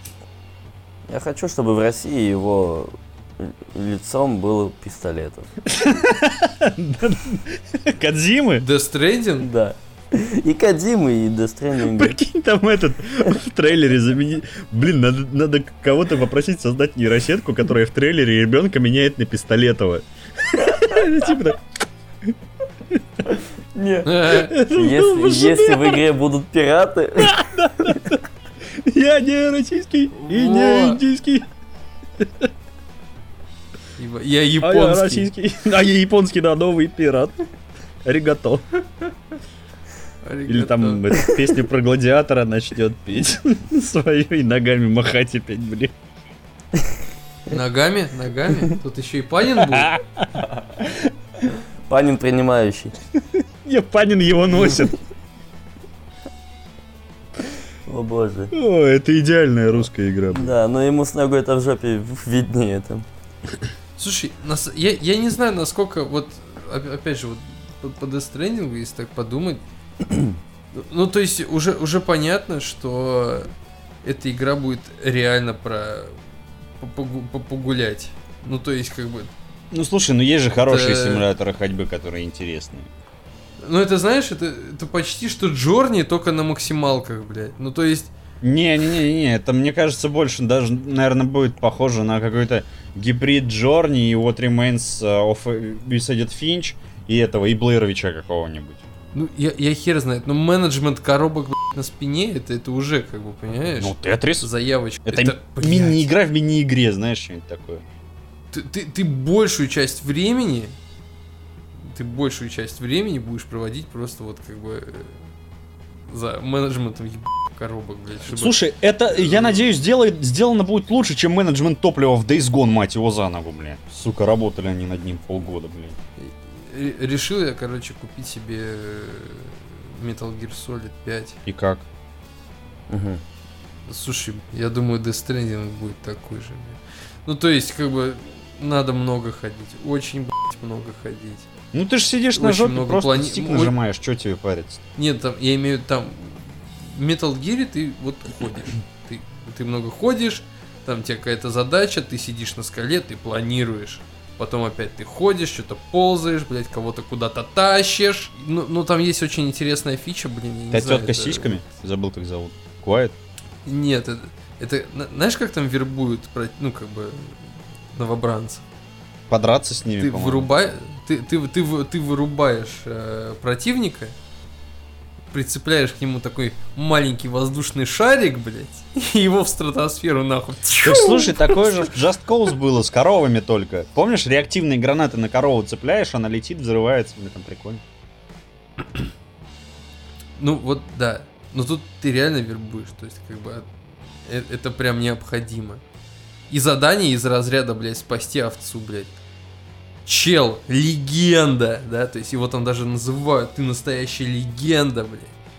Я хочу, чтобы в России его л- лицом было пистолетов. Кадзимы? Death Stranding? Да. И Кадзимы, и Дестрендинг. Прикинь, там этот в трейлере заменить. Блин, надо, надо кого-то попросить создать нейросетку, которая в трейлере ребенка меняет на пистолетова. Типа так, Нет. Э, Ну, Если, если в игре будут пираты, Я не российский и не Вот. индийский. ибо Я А я японский. российский. А я японский, да, новый пират. Ригато. Аригато. Или там э, песню про гладиатора начнет петь свою и ногами махать опять, блин. Ногами, ногами. Тут еще и Панин был. панин принимающий. Не, Панин его носит. О боже. О, это идеальная русская игра. блин. Да, но ему с ногой-то в жопе виднее там. Слушай, нас- я, я не знаю, насколько вот, оп- опять же, вот по, по Death Stranding, если так подумать, ну, то есть уже, уже понятно, что эта игра будет реально про попогу- попогулять. Ну, то есть, как бы, Ну слушай, ну есть же хорошие Да. симуляторы ходьбы, которые интересные. ну, это, знаешь, это, это почти что Джорни, только на максималках, блядь. Ну, то есть, Не-не-не, это мне кажется больше даже, наверное, будет похоже на какой-то гибрид Джорни и What Remains of Dead Finch и этого, и Блэровича какого-нибудь. ну, я, я хер знает, но менеджмент коробок, блядь, на спине, это, это уже, как бы, понимаешь? Ну, Тетрис. заявочка. Это, блядь. мини-игра в мини-игре, знаешь, что-нибудь такое. ты, ты, ты большую часть времени ты большую часть времени будешь проводить просто вот как бы э, за менеджментом ебаных коробок, блядь, чтобы- Слушай, это, я надеюсь, сделает, сделано будет лучше, чем менеджмент топлива в Days Gone, мать его, за ногу, блин. Сука, работали они над ним полгода, блин. Ре- решил я, короче, купить себе э, Metal Gear Solid 5. И как? Мгм. Слушай, я думаю, Death Stranding будет такой же. блядь. Ну, то есть, как бы, надо много ходить. Очень, блядь, много ходить. Ну ты же сидишь на Очень жопе, много просто плани- стик Ой. нажимаешь, что тебе париться? Нет, там, я имею в виду, там в Metal Gear ты вот ходишь. Ты, ты много ходишь, там тебе какая-то задача, ты сидишь на скале, ты планируешь. Потом опять ты ходишь, что-то ползаешь, блядь, кого-то куда-то тащишь. Ну, ну, там есть очень интересная фича, блин, я не Та знаю, тетка с это- сиськами? Забыл, как зовут. Куайт? Нет, это, это, на- знаешь, как там вербуют, про- ну, как бы, новобранцев? Подраться с ними, ты по-моему. вырубаешь, ты, ты, ты, вы- ты вырубаешь э, противника, прицепляешь к нему такой маленький воздушный шарик, блядь, и его в стратосферу нахуй. Так слушай, такое же в Just Cause было с коровами только. Помнишь, реактивные гранаты на корову цепляешь, она летит, взрывается. Блин, там прикольно. Ну вот да. Но тут ты реально вербуешь, то есть как бы э- это прям необходимо. И задание из разряда, блядь, спасти овцу, блядь. Чел, легенда, да, то есть его там даже называют, ты настоящая легенда, блядь.